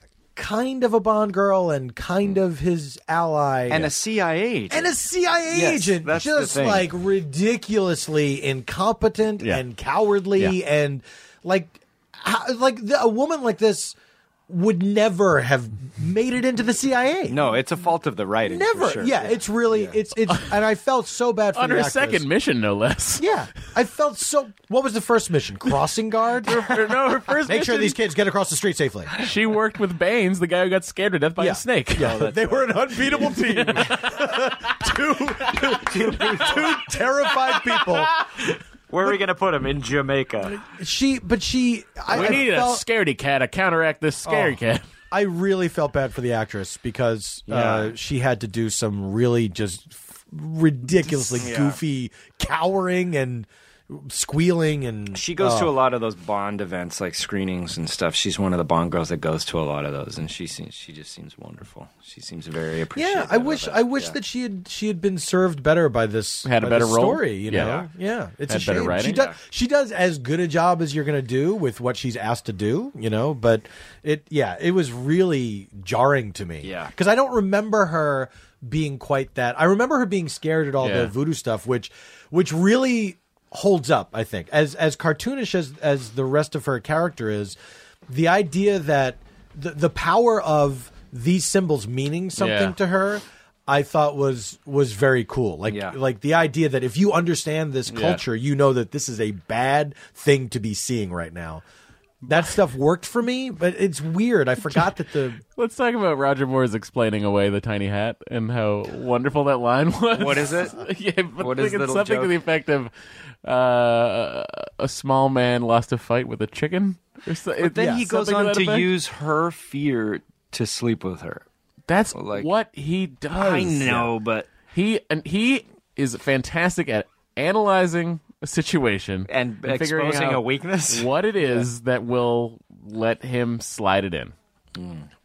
kind of a Bond girl and kind of his ally and a CIA. and a CIA Yes, agent, that's the just thing. like ridiculously incompetent Yeah. and cowardly, and like, how, like the, a woman like this would never have made it into the CIA. no, it's a fault of the writing. for never. sure. Yeah, it's really it's it's, and I felt so bad for On the her actress. second mission, no less. Yeah, I felt so. What was the first mission? Crossing guard. Or no, her first Make sure mission, these kids get across the street safely. She worked with Baines, the guy who got scared to death by Yeah. a snake. they were an unbeatable team. two, two terrified people. Where are we gonna put him in Jamaica? She, but she. I, we I need felt, Oh. a scaredy cat to counteract this scary cat. I really felt bad for the actress because uh, she had to do some really just f- ridiculously goofy cowering and squealing and She goes to a lot of those Bond events, like screenings and stuff. She's one of the Bond girls that goes to a lot of those, and she seems she just seems wonderful. She seems very appreciative. yeah, I of wish it. I wish Yeah. that she had she had been served better by this Had a by better this role? story. You Yeah. know, yeah, it's a Had better shame. She writing? does Yeah. she does as good a job as you're going to do with what she's asked to do. You know, but it yeah, it was really jarring to me. Yeah. because I don't remember her being quite that. I remember her being scared at all Yeah. the voodoo stuff, which which really holds up. I think as as cartoonish as as the rest of her character is, the idea that the the power of these symbols meaning something Yeah. to her I thought was was very cool. Like Yeah. like the idea that if you understand this culture, you know that this is a bad thing to be seeing right now. That stuff worked for me, but it's weird. I forgot that the Let's talk about Roger Moore's explaining away the tiny hat and how wonderful that line was. What is it? yeah, but What I is think the it's little something to joke? the effect of uh, a small man lost a fight with a chicken. Or so, But then Yeah, he goes something on that to effect. use her fear to sleep with her. That's like- what he does. I know, but He and he is fantastic at analyzing a situation and, figuring exposing out a weakness. What it is that will let him slide it in. Mm.